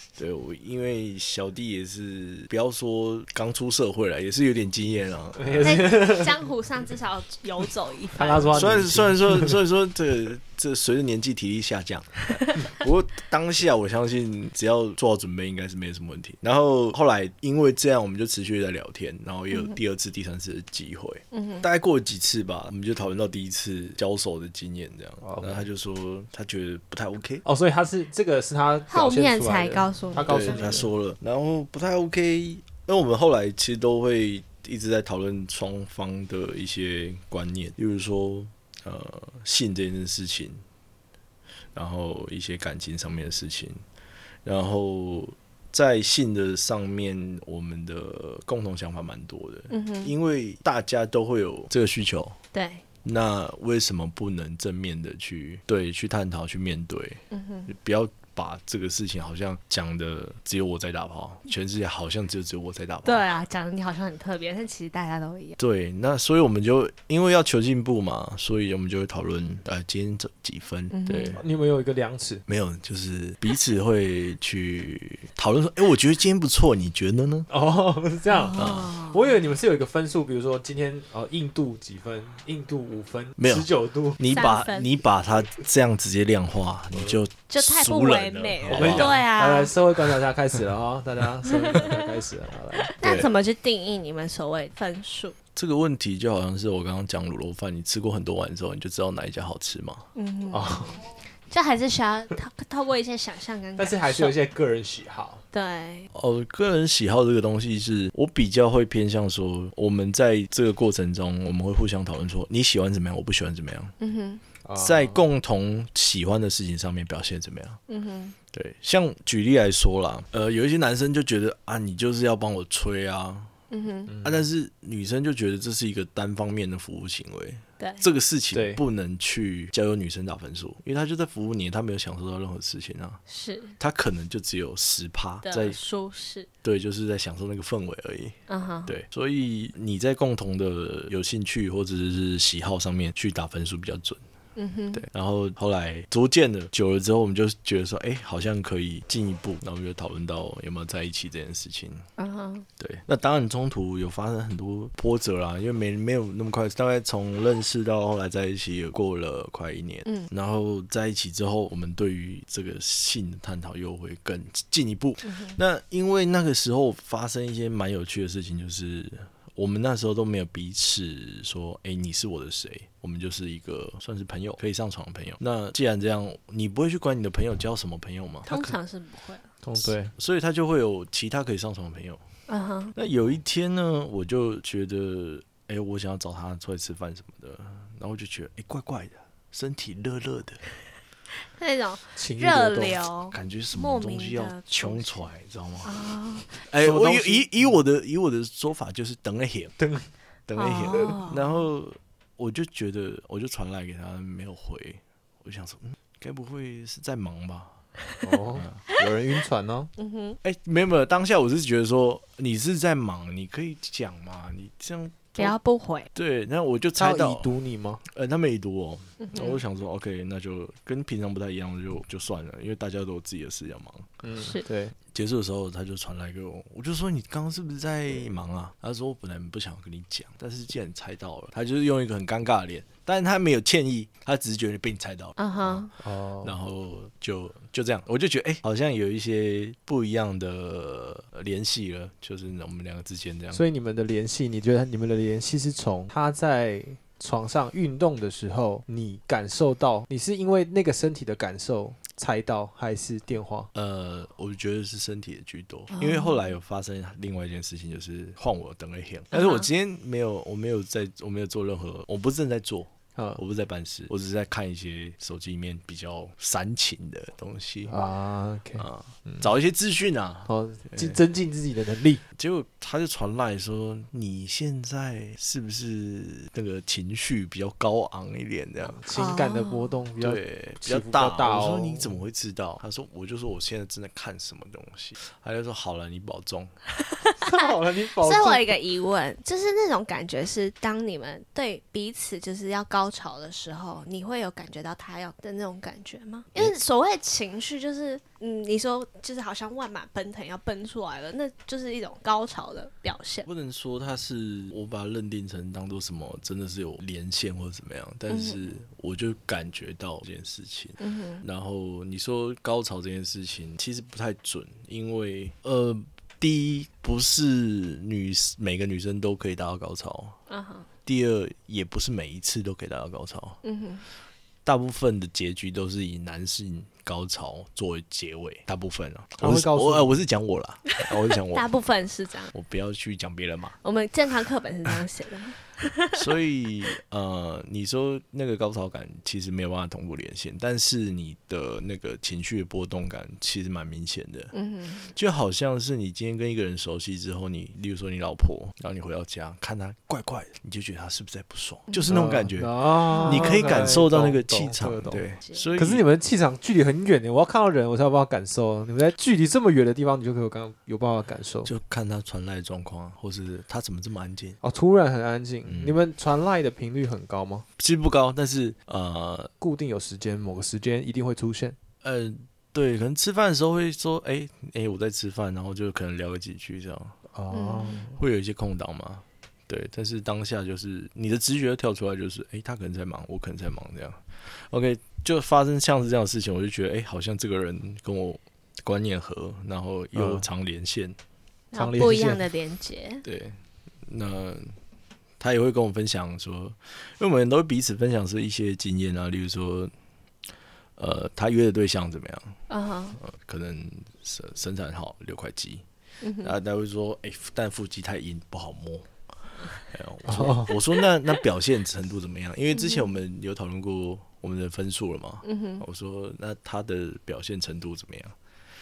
对我，因为小弟也是，不要说刚出社会了，也是有点经验啊。 在江湖上至少游走一看番。他说他虽然年轻虽然说 虽然说这个这随着年纪体力下降，不过当下我相信只要做好准备应该是没有什么问题。然后后来因为这样，我们就持续在聊天，然后也有第二次、第三次的机会。嗯哼，大概过了几次吧，我们就讨论到第一次交手的经验这样，哦然后他就说他觉得不太 OK，哦，所以他是这个是他表后现面出来才的告诉你他。告诉对你他说了，然后不太 OK，因为我们后来其实都会一直在讨论双方的一些观念，例如说呃性这件事情，然后一些感情上面的事情，然后在性的上面，我们的共同想法蛮多的，嗯哼，因为大家都会有这个需求，对，那为什么不能正面的去对去探讨去面对？嗯哼，不要把这个事情好像讲的只有我在打炮，全世界好像只有只有我在打炮。对啊，讲的你好像很特别，但其实大家都一样。对那所以我们就因为要求进步嘛，所以我们就会讨论呃今天这几分、嗯哼对。你有没有一个量尺？没有，就是彼此会去讨论说，哎、我觉得今天不错，你觉得呢？哦， 是这样。哦，我以为你们是有一个分数，比如说今天呃硬度几分，硬度五分，没有哦十九度，你三把分你把它这样直接量化，你就就太不熟人唯美了了好我跟不好你对讲，啊好来社会观察家开始了啊，大家社会观察家开始 了，好来，那对怎么去定义你们所谓分数？这个问题就好像是我刚刚讲卤肉饭，你吃过很多碗之后，你就知道哪一家好吃嘛。嗯哼，哦，这还是需要透透过一些想象跟感受，但是还是有一些个人喜好，对，哦，个人喜好这个东西是我比较会偏向说，我们在这个过程中，我们会互相讨论说你喜欢怎么样，我不喜欢怎么样。嗯哼，啊在共同喜欢的事情上面表现怎么样？嗯哼，对，像举例来说啦，呃，有一些男生就觉得啊，你就是要帮我吹啊，嗯哼，啊，但是女生就觉得这是一个单方面的服务行为，对，这个事情对不能去交由女生打分数，因为她就在服务你，她没有享受到任何事情啊，是她可能就只有十趴在的舒适，对，就是在享受那个氛围而已。嗯哼，对，所以你在共同的有兴趣或者是喜好上面去打分数比较准。嗯哼，对，然后后来逐渐的久了之后，我们就觉得说，哎，好像可以进一步，然后我们就讨论到有没有在一起这件事情。嗯哼，对，那当然中途有发生很多波折啦，因为没没有那么快，大概从认识到后来在一起也过了快一年。嗯然后在一起之后，我们对于这个性的探讨又会更进一步。那因为那个时候发生一些蛮有趣的事情，就是我们那时候都没有彼此说，哎、你是我的谁，我们就是一个算是朋友，可以上床的朋友。那既然这样，你不会去管你的朋友交什么朋友吗？通常是不会，哦对，所以他就会有其他可以上床的朋友。嗯哼，那有一天呢，我就觉得，哎、我想要找他出来吃饭什么的，然后我就觉得，哎、怪怪的，身体热热的，那种情欲热流动流感觉什哦莫么名东西要的穷出出来，你知道吗？啊，哎、什么我以东西以以我的以我的说法就是等了险，等等了险，哦然后我就觉得，我就传来给他，没有回，我就想说，嗯，该不会是在忙吧？哦，有人晕船哦，嗯哼，哎、没有没有，当下我是觉得说你是在忙，你可以讲嘛，你这样不要不回，对，那我就猜他到已读你吗？呃，他没读哦，嗯然后我想说，OK，那就跟平常不太一样，就就算了，因为大家都有自己的事要忙。嗯，是对，结束的时候，他就传来给我，我就说你刚刚是不是在忙啊？他说我本来不想跟你讲，但是既然你猜到了，他就是用一个很尴尬的脸，但是他没有歉意，他只是觉得被你猜到了，嗯哼，哦，然后就就这样，我就觉得哎、好像有一些不一样的呃联系了，就是我们两个之间这样。所以你们的联系，你觉得你们的联系是从他在床上运动的时候，你感受到，你是因为那个身体的感受猜到，还是电话？呃，我觉得是身体的居多，哦因为后来有发生另外一件事情，就是换我等了一天，但是我今天没有，我没有在，我没有做任何，我不是正在做，啊我不是在办事，我只是在看一些手机里面比较煽情的东西啊、嗯啊，OK，找一些资讯啊。好，增增进自己的能力。结果他就传来说，你现在是不是那个情绪比较高昂一点这样？情感的波动 比较哦对，比起较伏比大。较大我哦说你怎么会知道？他说我就说我现在正在看什么东西。他就说好了，你保重。好了，你保所以我有证一个疑问，就是那种感觉是，当你们对彼此就是要高潮的时候，你会有感觉到他要的那种感觉吗？因为所谓情绪，就是嗯，你说就是好像万马奔腾要奔出来了，那就是一种高潮的表现。不能说他是我把它认定成当做什么，真的是有连线或者怎么样，但是我就感觉到这件事情。嗯哼，然后你说高潮这件事情其实不太准，因为呃，第一不是女每个女生都可以达到高潮，嗯哼，第二也不是每一次都可以达到高潮，嗯哼，大部分的结局都是以男性高潮作为结尾，大部分啊。他我会是告诉我呃你我是讲我 啦，我是讲大我，部分是这样。我不要去讲别人嘛。我们健康课本是这样写的。所以呃，你说那个高潮感其实没有办法同步连线，但是你的那个情绪的波动感其实蛮明显的，嗯哼，就好像是你今天跟一个人熟悉之后，你例如说你老婆，然后你回到家看她怪怪的，你就觉得她是不是在不爽，就是那种感觉。啊你可以感受到那个懂气懂场，哦懂对，所以可是你们气场距离很远呢，欸我要看到人，我才有办法感受。你们在距离这么远的地方，你就可以刚有办法感受。就看他传来的状况，啊或是他怎么这么安静。哦，突然很安静。嗯你们传赖的频率很高吗？其实不高，但是呃固定有时间，某个时间一定会出现。呃，对，可能吃饭的时候会说，哎、哎、我在吃饭，然后就可能聊个几句这样，哦，嗯会有一些空档嘛。对，但是当下就是你的直觉跳出来，就是哎、他可能在忙，我可能在忙这样。OK，就发生像是这样的事情，我就觉得哎、好像这个人跟我观念合，然后又嗯常连线，然后常连不一线样的连接。对，那他也会跟我分享说，因为我们都会彼此分享是一些经验啊，例如说，呃，他约的对象怎么样，嗯哼，呃、可能生生产好六块肌，嗯哼， 啊，他会说，哎、但腹肌太硬不好摸，哎呦我说我说那那表现程度怎么样？因为之前我们有讨论过我们的分数了嘛。嗯哼，我说那他的表现程度怎么样？